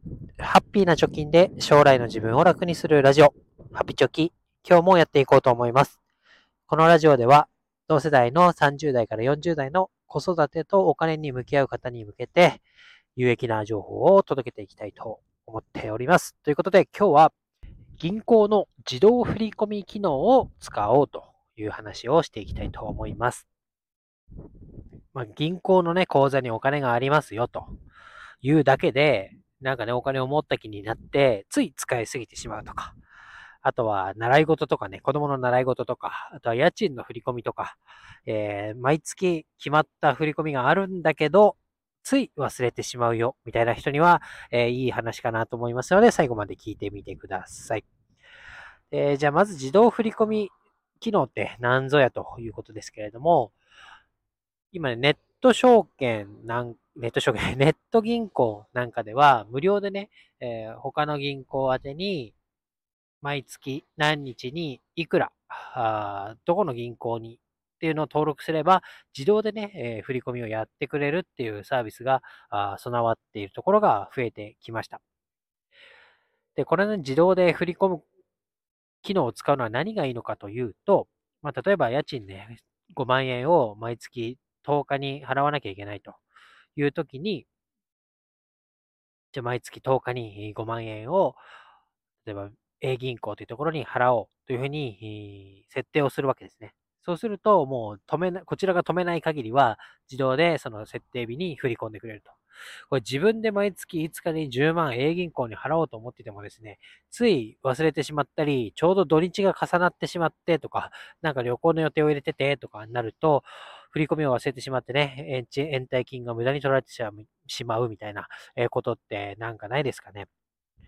ハッピーな貯金で将来の自分を楽にするラジオ、ハピチョキ、今日もやっていこうと思います。このラジオでは、同世代の30代から40代の子育てとお金に向き合う方に向けて、有益な情報を届けていきたいと思っております。ということで、今日は銀行の自動振込機能を使おうという話をしていきたいと思います。まあ、銀行のね、口座にお金がありますよと。いうだけで、なんかね、お金を持った気になって、つい使いすぎてしまうとか、あとは習い事とかね、子供の習い事とか、あとは家賃の振り込みとか、えー、毎月決まった振り込みがあるんだけど、つい忘れてしまうよ、みたいな人には、えー、いい話かなと思いますので、最後まで聞いてみてください。えー、じゃあ、まず自動振り込み機能って何ぞやということですけれども、今ね、ネット証券なんネット証券、ネット銀行なんかでは無料でね、えー、他の銀行宛てに毎月何日にいくら、あどこの銀行にっていうのを登録すれば自動でね、えー、振り込みをやってくれるっていうサービスがあ備わっているところが増えてきました。で、これね、自動で振り込む機能を使うのは何がいいのかというと、まあ、例えば家賃ね、5万円を毎月10日に払わなきゃいけないと。いう時に、じゃ毎月10日に5万円を、例えば A 銀行というところに払おうというふうに設定をするわけですね。そうすると、もう止めな、こちらが止めない限りは、自動でその設定日に振り込んでくれると。これ自分で毎月5日に10万 A 銀行に払おうと思っててもですね、つい忘れてしまったり、ちょうど土日が重なってしまってとか、なんか旅行の予定を入れててとかになると、振り込みを忘れてしまってね、延滞金が無駄に取られてしまうみたいなことってなんかないですかね。